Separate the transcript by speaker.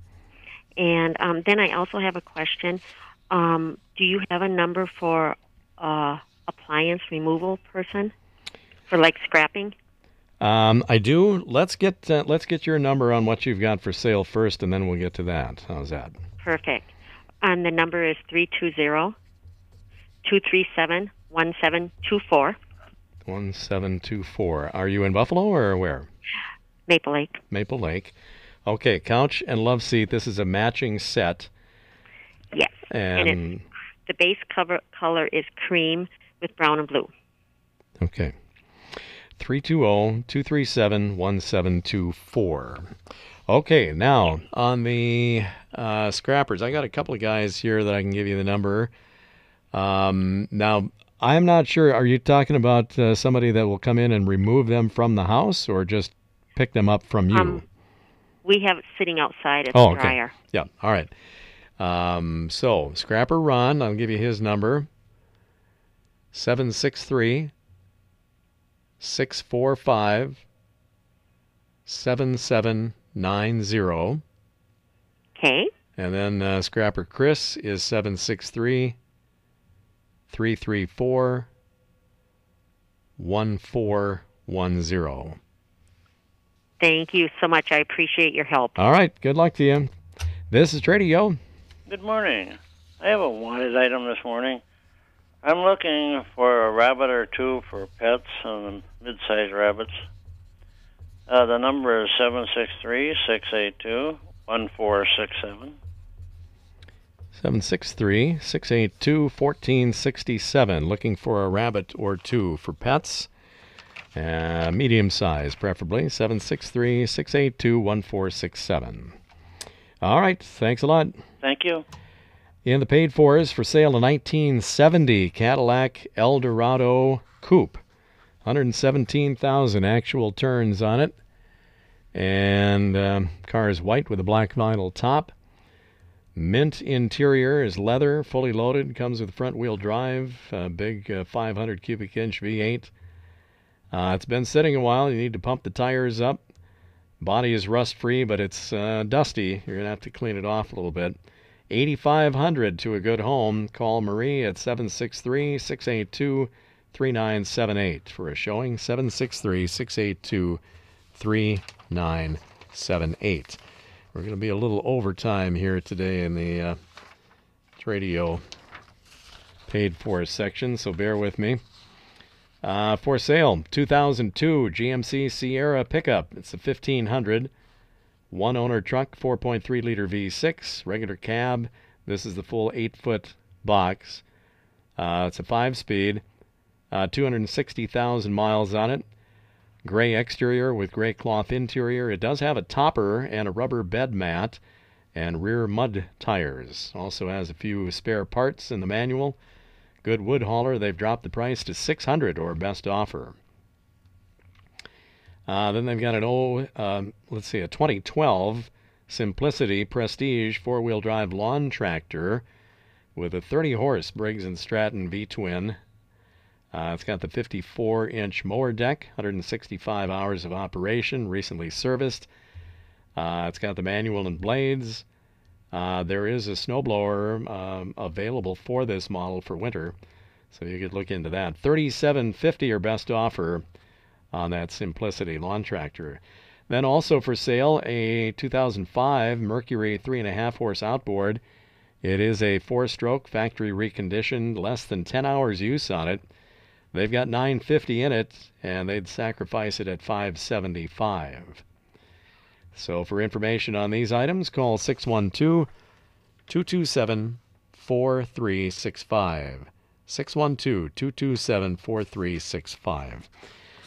Speaker 1: And um, then I also have a question. Um, do you have a number for uh, appliance removal person for like scrapping?
Speaker 2: Um, I do. Let's get uh, let's get your number on what you've got for sale first, and then we'll get to that. How's that?
Speaker 1: Perfect. And the number is 320 237 1724.
Speaker 2: 1724. Are you in Buffalo or where?
Speaker 1: Maple Lake.
Speaker 2: Maple Lake. Okay, couch and love seat. This is a matching set.
Speaker 1: Yes.
Speaker 2: And,
Speaker 1: and the base cover color is cream with brown and blue.
Speaker 2: Okay. 320 237 1724. Okay, now on the uh, scrappers, I got a couple of guys here that I can give you the number. Um, now, I'm not sure. Are you talking about uh, somebody that will come in and remove them from the house, or just pick them up from you?
Speaker 1: Um, We have it sitting outside at
Speaker 2: Oh,
Speaker 1: the
Speaker 2: okay. Yeah. All right. Um, so Scrapper Ron, I'll give you his number. 763 645 7790.
Speaker 1: Okay.
Speaker 2: And then uh, Scrapper Chris is 763 334 1410.
Speaker 1: Thank you so much. I appreciate your help.
Speaker 2: All right. Good luck to you. This is Tradio.
Speaker 3: Good morning. I have a wanted item this morning. I'm looking for a rabbit or two for pets and mid-sized rabbits. Uh, the number is seven six three six eight two one four six seven.
Speaker 2: 763 682 1467. Looking for a rabbit or two for pets. Uh, medium size, preferably. 763 682 1467. All right. Thanks a lot.
Speaker 3: Thank you.
Speaker 2: In the paid for is for sale a 1970 Cadillac Eldorado Coupe. 117,000 actual turns on it. And um, car is white with a black vinyl top. Mint interior is leather, fully loaded, comes with front wheel drive, a big uh, 500 cubic inch V8. Uh, it's been sitting a while. You need to pump the tires up. Body is rust free, but it's uh, dusty. You're going to have to clean it off a little bit. 8500 to a good home. Call Marie at 763 682 3978 for a showing. 763 682 3978. We're going to be a little overtime here today in the uh, Tradio paid for section, so bear with me. Uh, for sale, 2002 GMC Sierra pickup. It's a 1500 one owner truck, 4.3 liter V6, regular cab. This is the full 8 foot box. Uh, it's a 5 speed, uh, 260,000 miles on it. Gray exterior with gray cloth interior. It does have a topper and a rubber bed mat and rear mud tires. Also has a few spare parts in the manual. Good wood hauler. They've dropped the price to 600 or best offer. Uh, then they've got an old, um, let's see, a 2012 Simplicity Prestige four-wheel drive lawn tractor with a 30 horse Briggs & Stratton V twin. Uh, it's got the 54 inch mower deck, 165 hours of operation, recently serviced. Uh, it's got the manual and blades. Uh, there is a snowblower um, available for this model for winter, so you could look into that. 3750 or best offer on that Simplicity lawn tractor. Then also for sale a 2005 Mercury 3.5 horse outboard. It is a four stroke factory reconditioned, less than 10 hours use on it. They've got 950 in it and they'd sacrifice it at 575. So for information on these items, call 612 227 4365. 612 227 4365.